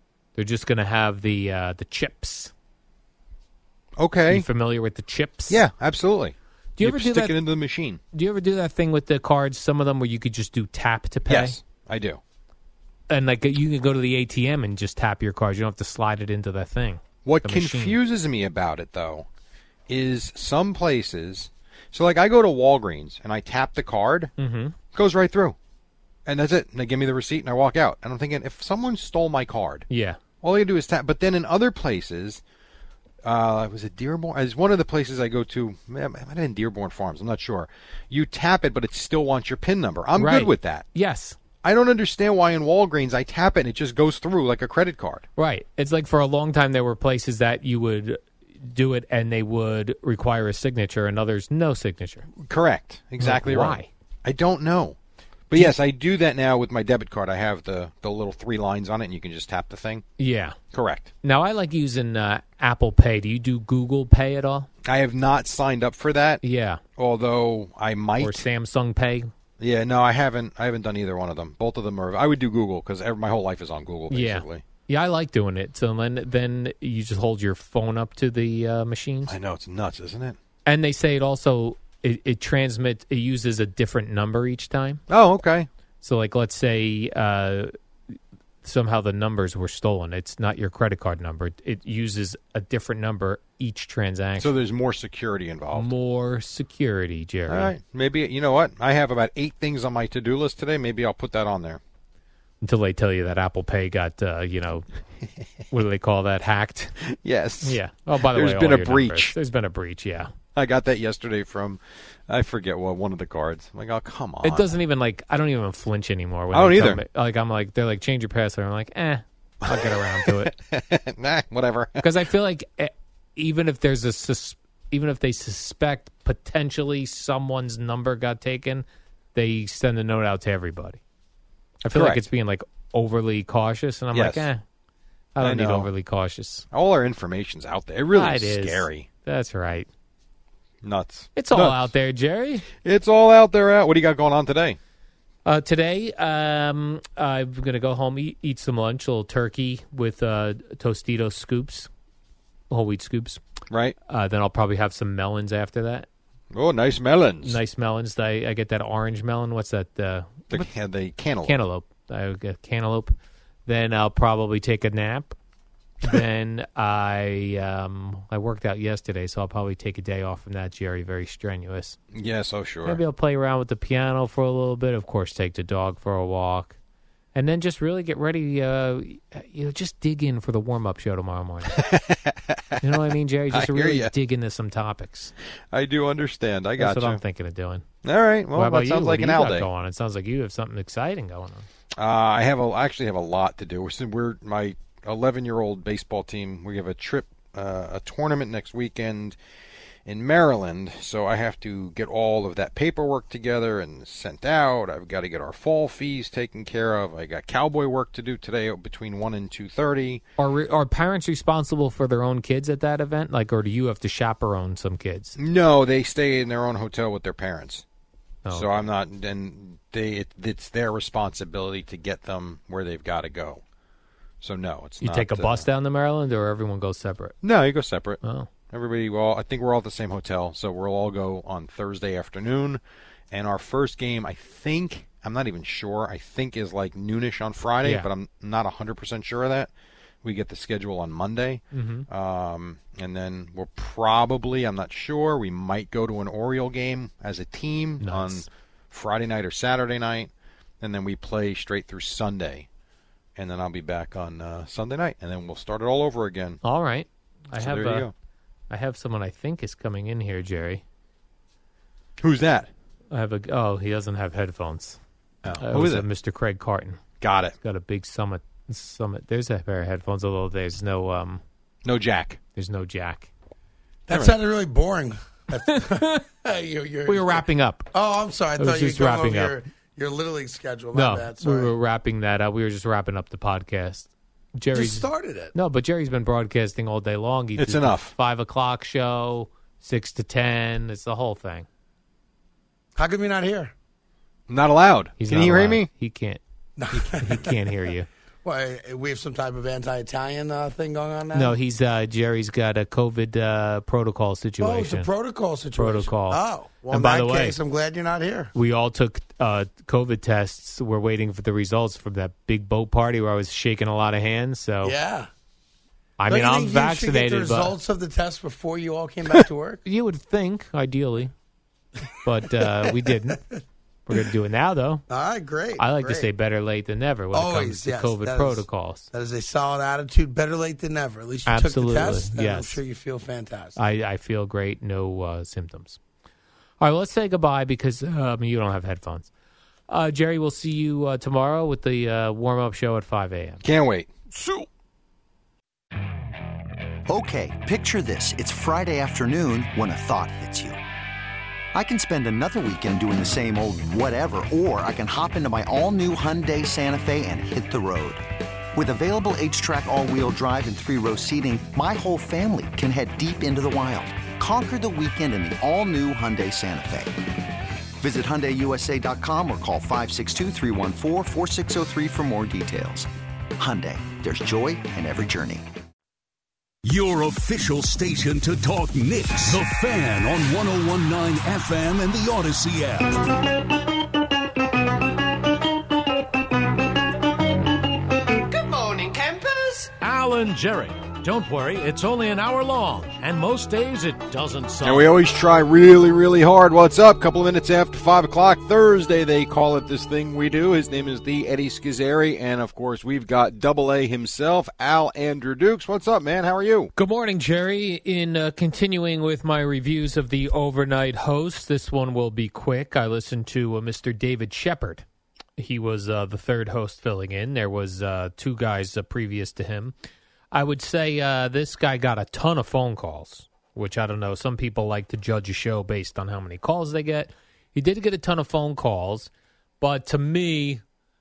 They're just going to have the uh, the chips. Are you Okay. familiar with the chips? Yeah. Absolutely. Do you ever do stick that? it into the machine? do you ever do that thing with the cards? Some of them where you could just do tap to pay, Yes, I do. and like you can go to the ATM and just tap your cards. You don't have to slide it into that thing. What the machine. confuses me about it though is some places. So like I go to Walgreens and I tap the card, mm-hmm. goes right through, and that's it. And they give me the receipt and I walk out. And I'm thinking if someone stole my card, Yeah, all you do is tap. But then in other places, uh, was it Dearborn? It's one of the places I go to. It might have been Dearborn Farms. I'm not sure. You tap it, but it still wants your PIN number. I'm Right. good with that. yes, I don't understand why in Walgreens I tap it and it just goes through like a credit card. right. It's like for a long time there were places that you would do it and they would require a signature, and others no signature. Correct. Exactly Why? right. I don't know. But yes, I do that now with my debit card. I have the the little three lines on it, and you can just tap the thing. Yeah. Correct. Now I like using uh, Apple Pay. Do you do Google Pay at all? I have not signed up for that, Yeah. although I might. Or Samsung Pay? Yeah, no, I haven't. I haven't done either one of them. Both of them are. I would do Google because my whole life is on Google. Basically. Yeah. Yeah, I like doing it. So then, then you just hold your phone up to the uh, machines, I know it's nuts, isn't it? and they say it also it, it transmits it uses a different number each time. Oh, okay. So like let's say uh, somehow the numbers were stolen. It's not your credit card number. It, it uses a different number each transaction. So there's more security involved. More security, Jerry. All right. Maybe you know what? I have about eight things on my to-do list today. Maybe I'll put that on there. Until they tell you that Apple Pay got uh, you know what do they call that hacked? Yes. Yeah. Oh, by the There's way, been all a your breach. numbers. There's been a breach. Yeah. I got that yesterday from, I forget what one of the cards. I'm like, oh come on. It doesn't even like I don't even flinch anymore. When I don't they tell either. me- like I'm like they're like change your password. I'm like eh, I'll get around to it nah, whatever. because I feel like eh, even if there's a sus- even if they suspect potentially someone's number got taken, they send a note out to everybody. I feel like Correct. it's being like overly cautious, and I'm like Yes. eh, I don't I need know. overly cautious. All our information's out there. It really It is is. scary. That's right. Nuts. It's all Nuts. out there, Jerry. It's all out there. Out. What do you got going on today? Uh, today, um, I'm going to go home, eat, eat some lunch, a little turkey with uh, Tostito scoops, whole wheat scoops. Right. Uh, then I'll probably have some melons after that. Oh, nice melons. Nice melons. I, I get that orange melon. What's that? Uh, The, the cantaloupe. cantaloupe. I get cantaloupe. Then I'll probably take a nap. then I um, I worked out yesterday, so I'll probably take a day off from that, Jerry. Very strenuous. yes. Oh, sure. Maybe I'll play around with the piano for a little bit. Of course, take the dog for a walk, and then just really get ready. Uh, you know, just dig in for the warm up show tomorrow morning. you know what I mean, Jerry? Just I hear really ya. dig into some topics. I do understand. I That's got what you. I'm thinking of doing. All right. Well, What about that you? sounds What like do an you owl got day. going on? It sounds like you have something exciting going on. Uh, I have a, I actually have a lot to do. Since We're my 11 year old baseball team. We have a trip, uh, a tournament next weekend in Maryland. So I have to get all of that paperwork together and sent out. I've got to get our fall fees taken care of. I got cowboy work to do today between one and two thirty. Are re- are parents responsible for their own kids at that event? Like, or do you have to chaperone some kids? No, they stay in their own hotel with their parents. Oh, so I'm not. And they it, it's their responsibility to get them where they've got to go. So no, it's You not, take a uh, bus down to Maryland, or everyone goes separate. No, you go separate. Oh, Everybody, well, I think we're all at the same hotel, so we'll all go on Thursday afternoon. And our first game, I think, I'm not even sure, I think is like noonish on Friday, Yeah. but I'm not 100% sure of that. We get the schedule on Monday. Mm-hmm. Um, and then we'll probably, I'm not sure, we might go to an Oriole game as a team Nice. on Friday night or Saturday night. And then we play straight through Sunday. And then I'll be back on uh, Sunday night. And then we'll start it all over again. all right. I So have there you uh, go. I have someone I think is coming in here, Jerry. Who's that? I have a. Oh, he doesn't have headphones. Oh, Uh, who was is it? a Mr. Craig Carton. Got it. Got a big summit. Summit. There's a pair of headphones, although there's no um, No Jack. there's no jack. That sounded really boring. That's- you, you're, We were wrapping up. Oh, I'm sorry. I was thought you were just going wrapping over up. your, your Little League schedule. My No, bad. we Sorry. were wrapping that up. We were just wrapping up the podcast. Jerry's just started it. no, but Jerry's been broadcasting all day long. He It's did the enough. Five o'clock show, six to ten. It's the whole thing. How come you're not here? Not allowed. He's Can not you hear allowed. me? He can't. He, can't- he can't hear you. Why? We have some type of anti-Italian uh, thing going on now. No, he's uh, Jerry's got a COVID uh, protocol situation. Oh, it's a protocol situation. Protocol. Oh, And well, in by that the way- case, I'm glad you're not here. we all took uh, COVID tests. We're waiting for the results from that big boat party where I was shaking a lot of hands. So Yeah. I Don't mean, you I'm think you should get the vaccinated, but results of the test before you all came back to work. you would think ideally, but uh, we didn't. We're going to do it now, though. all right, great. I like great. to say better late than never when it comes Always, to yes, COVID that is- protocols. that is a solid attitude. Better late than never. At least you Absolutely, took the test. and I'm yes. sure you feel fantastic. I, I feel great, no uh, symptoms. All right, well, let's say goodbye because uh, I mean, you don't have headphones. Uh, Jerry, we'll see you uh, tomorrow with the uh, warm up show at 5 a.m. Can't wait. Okay, picture this. It's Friday afternoon when a thought hits you. I can spend another weekend doing the same old whatever, or I can hop into my all-new Hyundai Santa Fe and hit the road. With available H-track all-wheel drive and three-row seating, my whole family can head deep into the wild. Conquer the weekend in the all-new Hyundai Santa Fe. Visit HyundaiUSA.com or call 562-314-4603 for more details. Hyundai, there's joy in every journey. Your official station to talk Knicks. The Fan on 1019 FM and the Odyssey app. Good morning, campers. Alan Jerry. Don't worry, it's only an hour long, and most days it doesn't suck. And we always try really, really hard. What's up? Couple of minutes after five o'clock Thursday, they call it this thing we do. His name is the Eddie Schizzeri, and of course we've got Double A himself, Al Andrew Dukes. What's up, man? How are you? Good morning, Jerry. In uh, continuing with my reviews of the overnight hosts, this one will be quick. I listened to uh, Mr. David Shepard. He was uh, the third host filling in. There was uh, two guys uh, previous to him. I would say uh, this guy got a ton of phone calls, which I don't know. Some people like to judge a show based on how many calls they get. He did get a ton of phone calls, but to me,